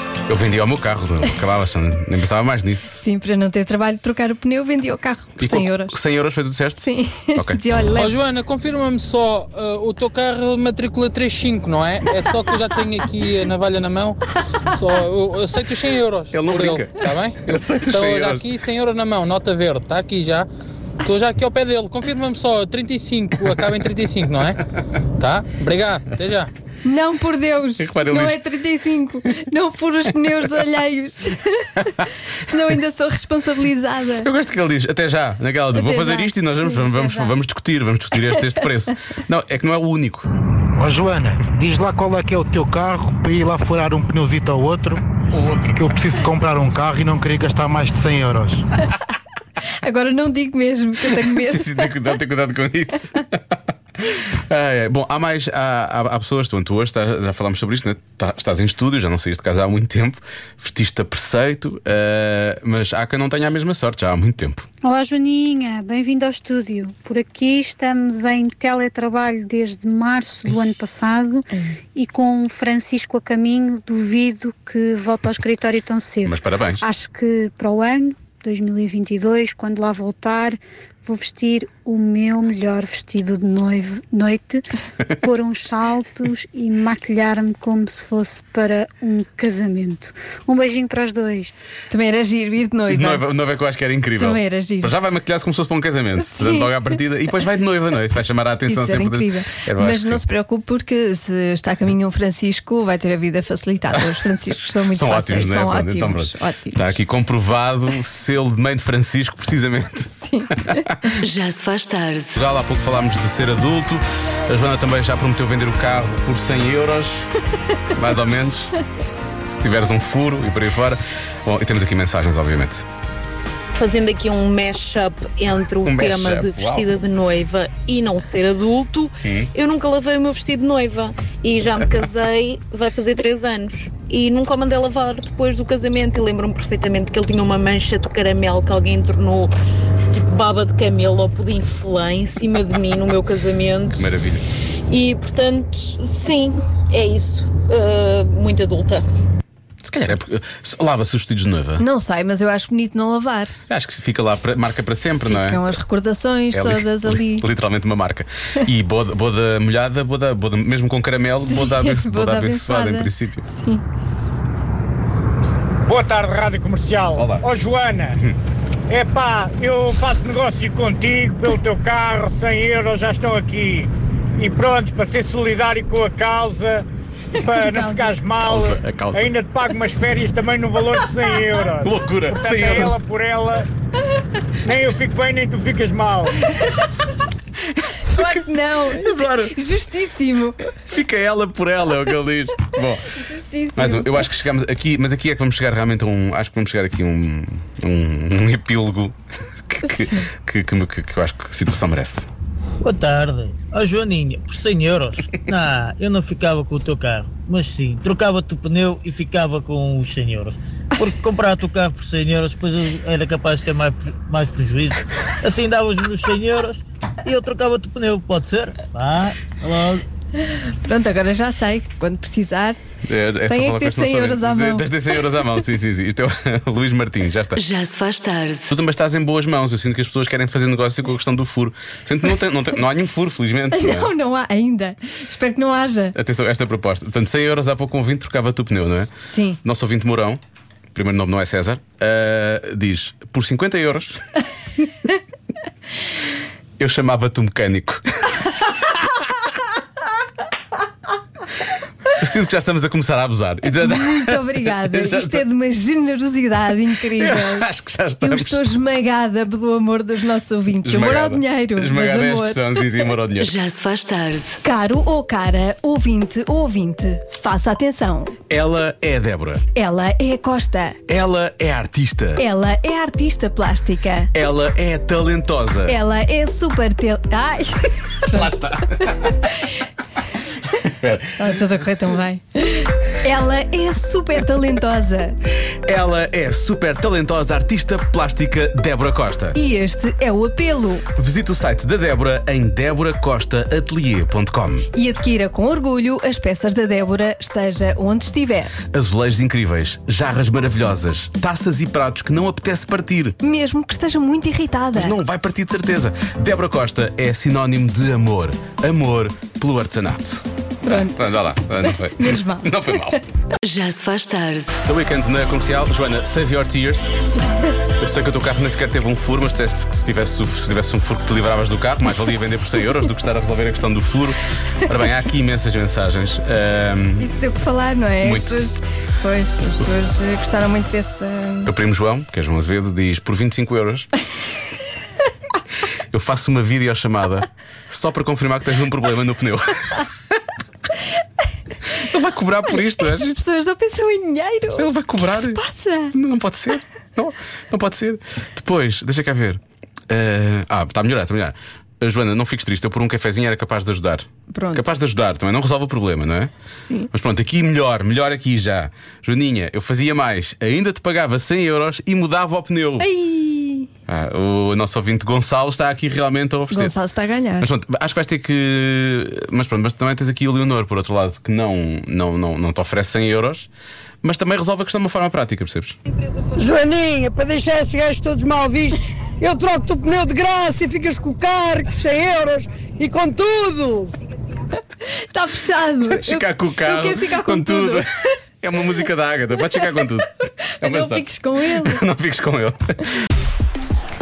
eu vendia o meu carro, Joana. Acabava-se, nem pensava mais nisso. Sim, para não ter trabalho de trocar o pneu, vendia o carro por E 100 qual- euros. 100 euros foi tudo certo? Sim. Ok. Dizia, olha, Ó leva. Joana, confirma-me só, ah, o teu carro matrícula 35, não é? É só que eu já tenho aqui a navalha na mão. Só, eu, eu aceito os 100 euros. Ele não por brinca. Está bem? Eu aceito os Estou 100 já euros. aqui 100 euros na mão, nota verde, está aqui já. Estou já aqui ao pé dele, confirma-me só, 35, acaba em 35, não é? Tá? Obrigado, até já. Não, por Deus, Repara, ele não diz- é 35. Não furo os pneus alheios. Senão ainda sou responsabilizada. Eu gosto que ele diz, até já, naquela de Até vou fazer já. isto e nós vamos, Sim, até vamos, já. vamos discutir, vamos discutir este, este preço. Não, é que não é o único. Ó Joana, diz lá qual é que é o teu carro para ir lá furar um pneuzito ao outro. Que eu preciso de comprar um carro e não queria gastar mais de 100 euros. Agora não digo mesmo, que eu tenho Sim, medo. sim, tem cuidado, tem cuidado com isso. Ai, ai. Bom, há mais, há, há- há pessoas, tu, tu hoje estás- já falámos sobre isto, né? Tá- estás em estúdio, já não saíste de casa há muito tempo, vestiste a preceito, ah, mas há quem não tenha a mesma sorte, já há muito tempo. Olá Joaninha, bem-vindo ao estúdio. Por aqui estamos em teletrabalho desde março do ano passado e com o Francisco a caminho, duvido que volte ao escritório tão cedo. Mas parabéns. Acho que para o ano 2022, quando lá voltar, vou vestir o meu melhor vestido de noivo- noite, pôr uns saltos e maquilhar-me como se fosse para um casamento. Um beijinho para os dois. Também era giro ir de noiva. De noiva, noiva que eu acho que era incrível. Também era giro. Mas já vai maquilhar-se como se fosse para um casamento. Sim. Portanto, logo à partida. E depois vai de noiva, não é? Isso vai chamar a atenção Isso era sempre. das- incrível. Era, eu É acho Mas que não sim. se preocupe, porque se está a caminho um Francisco, vai ter a vida facilitada. Os Franciscos são muito São fáceis, ótimos, não é? são Pronto, ótimos. então pronto. ótimos. Está aqui comprovado o selo de mãe de Francisco, precisamente. Já se faz tarde. Portugal, há pouco falámos de ser adulto. A Joana também já prometeu vender o carro por 100 euros, mais ou menos, se se tiveres um furo e por aí fora. Bom, e temos aqui mensagens, obviamente. fazendo aqui um mashup entre o Um tema mashup, de vestida uau. Hum. de noiva e não ser adulto, eu nunca lavei o meu vestido de noiva e já me casei, vai fazer três anos. E nunca o mandei lavar depois do casamento. E lembro-me perfeitamente que ele tinha uma mancha de caramelo que alguém tornou tipo baba de camelo ou pudim filé em cima de mim no meu casamento. Que maravilha. E portanto, sim, é isso. Uh, muito adulta. Se calhar é porque. se- Lava-se os vestidos de noiva. Não sei, mas eu acho bonito não lavar. Acho que se fica lá, para- marca para sempre, Ficam não é? as recordações É li- todas ali. Literalmente uma marca. E boda, boda molhada, boda, boda- mesmo com caramelo, boda, aben- boda, boda abençoada, em abençoada. princípio. Sim. Boa tarde, Rádio Comercial. Olá. Ó Joana, é pá, eu faço negócio contigo pelo teu carro, 100 euros já estão aqui. E pronto, para ser solidário com a causa, para não ficares mal, Causa, a causa. ainda te pago umas férias também no valor de 100 euros. Loucura! Portanto, 100 é euros. ela por ela. Nem eu fico bem, nem tu ficas mal. Claro que não. Claro. Justíssimo. Fica ela por ela, é o que ele diz. Bom. Justíssimo. Mais um, eu acho que chegamos aqui, mas aqui é que vamos chegar realmente a um. Acho que vamos chegar aqui a um, um, um epílogo que, que, que, que, que- que eu acho que a situação merece. Boa tarde. Ó Joaninha, por 100 euros. Ah, eu não ficava com o teu carro, mas sim, trocava-te o pneu e ficava com os 100 euros. Porque comprar o carro por 100 euros, depois eu era capaz de ter mais, pre- mais prejuízo. Assim davas-me os 100 euros e eu trocava-te o pneu, pode ser? Vá, logo. Pronto, agora já sei. Quando precisar, É, é só Tem falar é que com ter as 100 euros à mão. Tens de ter 100 euros à mão, sim, sim, sim. Isto é o Luís Martins, já está. Já se faz tarde. Tu também estás em boas mãos. Eu sinto que as pessoas querem fazer negócio com a questão do furo. Sinto que não, tem- não, tem- não há nenhum furo, felizmente. não é? Não, não há ainda. Espero que não haja. Atenção a esta proposta. Portanto, 100 euros há pouco um 20 trocava-te o pneu, não é? Sim. Nosso ouvinte Mourão, primeiro nome não é César, ah, diz: por 50 euros eu chamava-te um mecânico. Eu sinto que já estamos a começar a abusar. tá- Muito obrigada. Já tá. Isto é de uma generosidade incrível. Eu acho que já Eu estamos. estou esmagada pelo amor dos nossos ouvintes. Amor ao Esmagada. dinheiro. Esmagada é a mas amor. expressão, sim, sim, amor ao dinheiro. Já se faz tarde. Caro ou cara, ouvinte ou ouvinte, faça atenção. Ela é a Débora. Ela é a Costa. Ela é a artista. Ela é a artista plástica. Ela é talentosa. Ela é super tel. Ai! Lá está. Espera. Ah, tudo a correr tão bem. Ela é super talentosa. Ela é a super talentosa artista plástica Débora Costa. E este é o apelo. Visite o site da Débora em deboracostaatelier.com. E adquira com orgulho as peças da Débora, esteja onde estiver. Azulejos incríveis, jarras maravilhosas, taças e pratos que não apetece partir. Mesmo que esteja muito irritada. Não vai partir de certeza. Débora Costa é sinónimo de amor. Amor pelo artesanato. Pronto. Pronto, vá lá. Ah, Não foi. Menos mal. Não foi mal. Já se faz tarde. The Weekend na comercial. Joana, save your tears. Eu sei que o teu carro nem sequer teve um furo, mas disseste que se tivesse, se tivesse um furo que te livravas do carro, mais valia vender por 100 euros do que estar a resolver a questão do furo. Ora bem, há aqui imensas mensagens. Ahm, Isso deu que falar, não é? Muito. As pessoas, pois, as pessoas eh, gostaram muito desse. eh, teu primo João, que é João Azevedo, diz por 25 euros. Eu faço uma videochamada só para confirmar que tens um problema no pneu. Ele vai cobrar por isto, é? Estas pessoas não pensam em dinheiro. Ele vai cobrar. O que é que se passa? Não, não pode ser. Não, não pode ser. Depois, deixa cá ver. Eh, ah, está a melhorar, está a melhorar. Eh, Joana, não fiques triste, eu por um cafezinho era capaz de ajudar. Pronto. Capaz de ajudar também, não resolve o problema, não é? Sim. Mas pronto, aqui melhor, melhor aqui já. Joaninha, eu fazia mais, ainda te pagava 100 euros e mudava o pneu. Ai! Ah, o nosso ouvinte Gonçalo está aqui realmente a oferecer. Gonçalo está a ganhar. Mas pronto, acho que vais ter que. Mas pronto, mas também tens aqui o Leonor, por outro lado, que não, não, não, não te oferece 100 euros, mas também resolve a questão de uma forma prática, percebes? Joaninha, para deixar esses gajos todos mal vistos, eu troco-te o pneu de graça e ficas com o carro, com 100 euros e com tudo. Está Tá fechado. Eu- Ficar com o carro, Eu quero ficar com, tudo. É uma música da Ágata, pode ficar com tudo. É uma Não sorte. fiques com ele. não fiques com ele.